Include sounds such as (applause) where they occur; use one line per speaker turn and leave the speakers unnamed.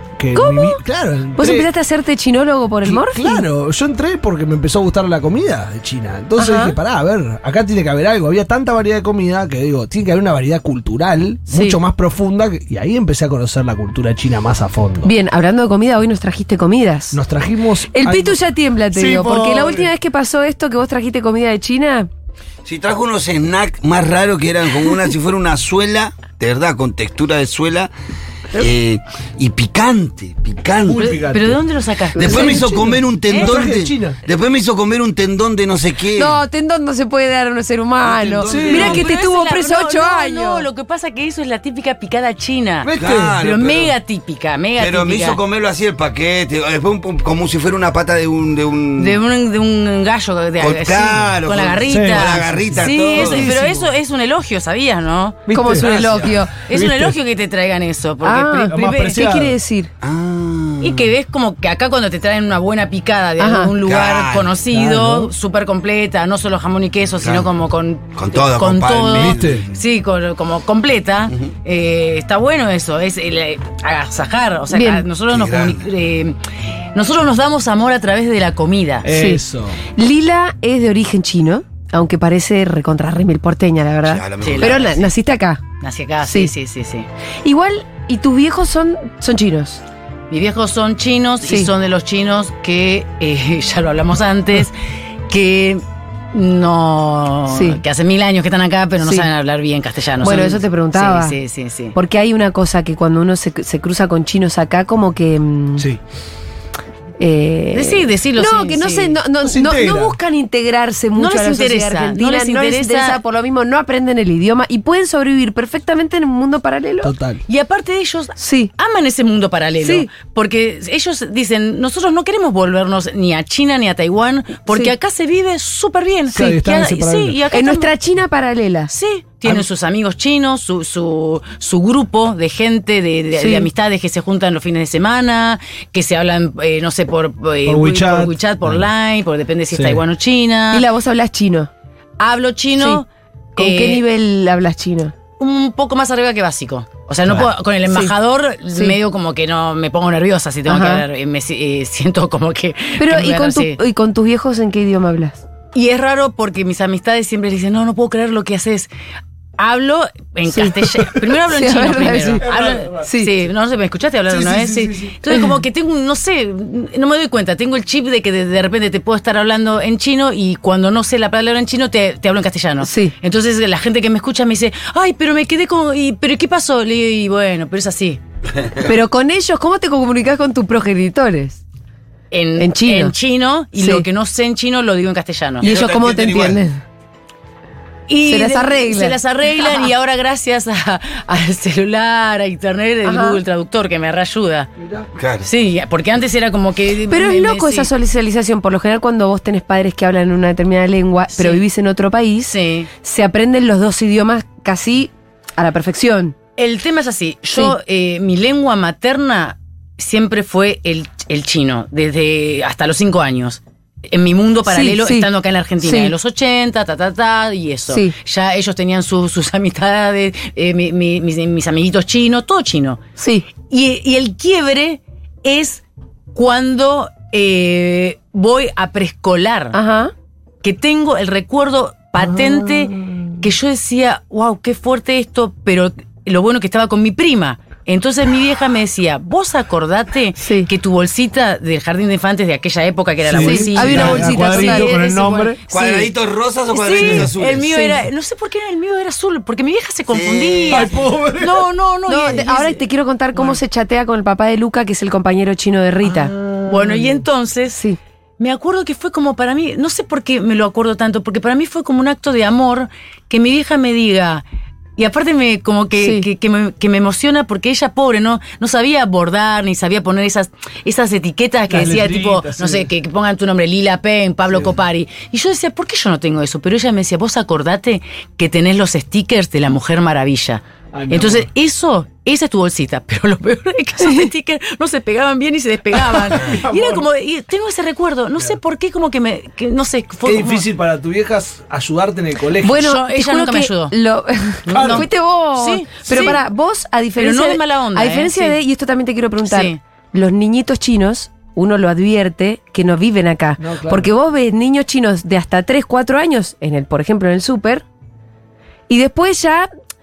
Que mi vi- claro.
¿Vos
entré-
empezaste a hacerte chinólogo por el
Cl-
morfi?
Claro, yo entré porque me empezó a gustar la comida de China. Entonces
Ajá.
dije, pará, a ver, acá tiene que haber algo. Había tanta variedad de comida que digo, tiene que haber una variedad cultural
Sí.
mucho más profunda. que- y ahí empecé a conocer la cultura china más a fondo.
Bien, hablando de comida, hoy nos trajiste comidas.
Nos trajimos.
El
algo-
pitu ya tiembla, te
Sí,
digo, porque la
pobre.
última vez que pasó esto, que vos trajiste comida de China,
Si trajo unos snacks más raros que eran como una, si fuera una suela, de verdad, con textura de suela. eh, y picante, picante.
Uy, picante.
¿Pero de dónde lo sacaste?
Después me hizo
China.
comer un
¿Eh?
tendón
Traje de
de.
China.
Después me hizo comer un tendón de no sé qué.
no, tendón no se puede dar a un ser humano.
Sí.
Mirá que
Pero
te
esa
tuvo
es la-
preso
no,
ocho
no,
años.
No, lo que pasa es que eso es la típica picada china.
¿Viste?
Claro,
Pero
pero-
mega típica, mega
Pero me
típica.
hizo comerlo así el paquete. Después un- un- como si fuera una pata de un. De un
de un, de un gallo de,
Con-
así,
claro,
con la
con-
garrita.
sí, con
la garrita,
Sí,
todo.
eso- pero eso es un elogio, ¿sabías, no?
¿Viste?
Como es un elogio.
Es un
¿Viste?
elogio que te traigan eso.
Ah,
Porque pri-
Lo más
pri-
¿qué
preciado.
quiere decir?
Ah.
Y que ves como que acá cuando te traen una buena picada de
Mm. Ajá.
algún lugar
Claro,
conocido,
claro.
súper completa, no solo jamón y queso, sino
Claro.
como con,
Con todo,
con
con
todo.
palmito.
¿Viste?
Sí, con- como completa. eh, está bueno eso, es el eh, agasajar. O sea,
Bien.
a- nosotros
Qué
nos,
grande.
comuni- eh, nosotros nos damos amor a través de la comida.
Sí.
Eso.
Lila es de origen chino, aunque parece recontra remil porteña, la verdad.
Sí, a lo
Ah, Sí,
mejor.
Pero
la-
na- naciste acá.
Hacia acá,
Sí.
sí, sí, sí, sí.
Igual, y tus viejos son, son chinos.
Mis viejos son chinos
Sí.
y son de los chinos que, eh, (laughs) ya lo hablamos antes, que no.
Sí.
que hace mil años que están acá, pero no
Sí.
saben hablar bien castellano.
Bueno,
Son-
eso te preguntaba.
Sí, sí, sí. sí.
Porque hay una cosa que cuando uno se, se cruza con chinos acá, como que. mm,
Sí.
Eh,
Decí, decilo,
No,
sí,
que no,
sí.
se, no, no-
No se
no- no
integra.
buscan integrarse mucho
les
a la sociedad
interesa,
argentina,
no les interesa.
por lo mismo, no aprenden el idioma y pueden sobrevivir perfectamente en un mundo paralelo.
Total.
Y aparte de ellos,
Sí.
aman ese mundo paralelo.
Sí.
Porque ellos dicen, nosotros no queremos volvernos ni a China ni a Taiwán, porque
Sí.
acá se vive súper bien.
Claro, y están en ese paralelo.
y acá
en
están-
nuestra China paralela.
Sí, tienen
Am-
sus amigos chinos, su, su, su grupo de gente, de, de-
Sí.
de amistades que se juntan los fines de semana, que se hablan, eh, no sé, por, eh,
Por WeChat.
por, WeChat, por Line, por depende si
Sí.
es Taiwán o China.
Y la vos hablas chino.
Hablo chino.
¿Con
eh,
qué nivel hablas chino?
Un poco más arriba que básico. O sea, no
Claro.
puedo- con el embajador
Sí.
medio como que no me pongo nerviosa si tengo que
Ajá.
hablar. eh, Me si- eh, (laughs) siento como que.
Pero,
que me
¿y
van a-
con, tu-
sí.
¿y con tus viejos en qué idioma hablas?
Y es raro porque mis amistades siempre le dicen, no, no puedo creer lo que haces. Hablo en
Sí.
castellano. Primero hablo
Sí,
en
es
chino.
verdad,
primero.
sí.
Hablo-
Sí.
sí. no sé, ¿me escuchaste hablar
Sí,
una
sí,
vez?
sí,
Sí.
sí, sí.
Entonces como que tengo, un- no sé, no me doy cuenta. Tengo el chip de que de, de repente te puedo estar hablando en chino y cuando no sé la palabra en chino te, te hablo en castellano.
Sí.
Entonces la gente que me escucha me dice, ay, pero me quedé con... Y, ¿Pero qué pasó? Le digo, y bueno, pero es así.
Pero con ellos, ¿cómo te comunicas con tus progenitores?
En,
En chino.
En chino. Y
Sí.
lo que no sé en chino lo digo en castellano.
¿Y,
Y no
ellos
te
cómo te
entienden igual.
entienden?
Y
Se las
de-
arreglan.
Se las arreglan y ahora gracias a- al celular, a internet, el
Ajá.
Google Traductor que me reayuda.
Claro.
Sí, porque antes era como que...
Pero
me-
es
me-
loco
sí.
esa socialización. Por lo general, cuando vos tenés padres que hablan una determinada lengua, pero
Sí.
vivís en otro país,
Sí.
se aprenden los dos idiomas casi a la perfección.
El tema es así. Yo,
Sí.
eh, mi lengua materna siempre fue el, el chino, desde hasta los cinco años. En mi mundo paralelo,
sí.
estando acá en la Argentina,
Sí.
en los 80, ta, ta, ta, y eso.
Sí.
Ya ellos tenían su- sus amistades, eh, mi- mi- mis, mis amiguitos chinos, todo chino.
Sí.
Y, y el quiebre es cuando eh, voy a preescolar,
Ajá.
que tengo el recuerdo patente
Ah.
que yo decía, wow, qué fuerte esto, pero lo bueno que estaba con mi prima. Entonces mi vieja me decía, vos acordate
Sí.
que tu bolsita del jardín de infantes de aquella época que era la
Sí,
bolsita.
había una
la-
bolsita,
cuadrito
total.
con el
ese
nombre.
cuadro- sí.
¿Cuadraditos rosas o cuadraditos
Sí,
azules?
el mío
Sí.
era, no sé por qué era el mío era azul, porque mi vieja se confundía.
pobre.
No, no, no.
No,
y-
te-
y-
ahora te quiero contar cómo se chatea con el papá de Luca, que es el compañero chino de Rita.
Bueno, y entonces
Sí.
Me acuerdo que fue como para mí, no sé por qué me lo acuerdo tanto, porque para mí fue como un acto de amor que mi vieja me diga. Y aparte me como que,
Sí.
que, que me, que me emociona porque ella pobre no no sabía bordar ni sabía poner esas esas etiquetas que
Las
decía
letritas,
tipo no
sí.
sé que, que pongan tu nombre Lila Pen Pablo Copari y yo decía por qué yo no tengo eso pero ella me decía vos acordate que tenés los stickers de la Mujer Maravilla
Ay, mi
entonces
amor.
eso esa es tu bolsita (laughs) pero lo peor es que esos stickers no se pegaban bien y se despegaban
(laughs)
y era como y tengo ese recuerdo, no sé por qué, como que me. que no sé, fue.
Qué
como-
difícil para tu vieja ayudarte en el colegio.
Bueno,
Yo-
te
ella
juro
nunca me
que
ayudó.
lo- (laughs)
Claro.
Fuiste vos.
Sí,
pero
sí.
para vos, a diferencia.
Pero no es mala onda,
A diferencia
¿eh? Sí.
de, y esto también te quiero preguntar,
Sí.
los niñitos chinos, uno lo advierte que no viven acá.
No, claro.
Porque vos ves niños chinos de hasta 3, 4 años, en el, por ejemplo, en el súper, y después ya.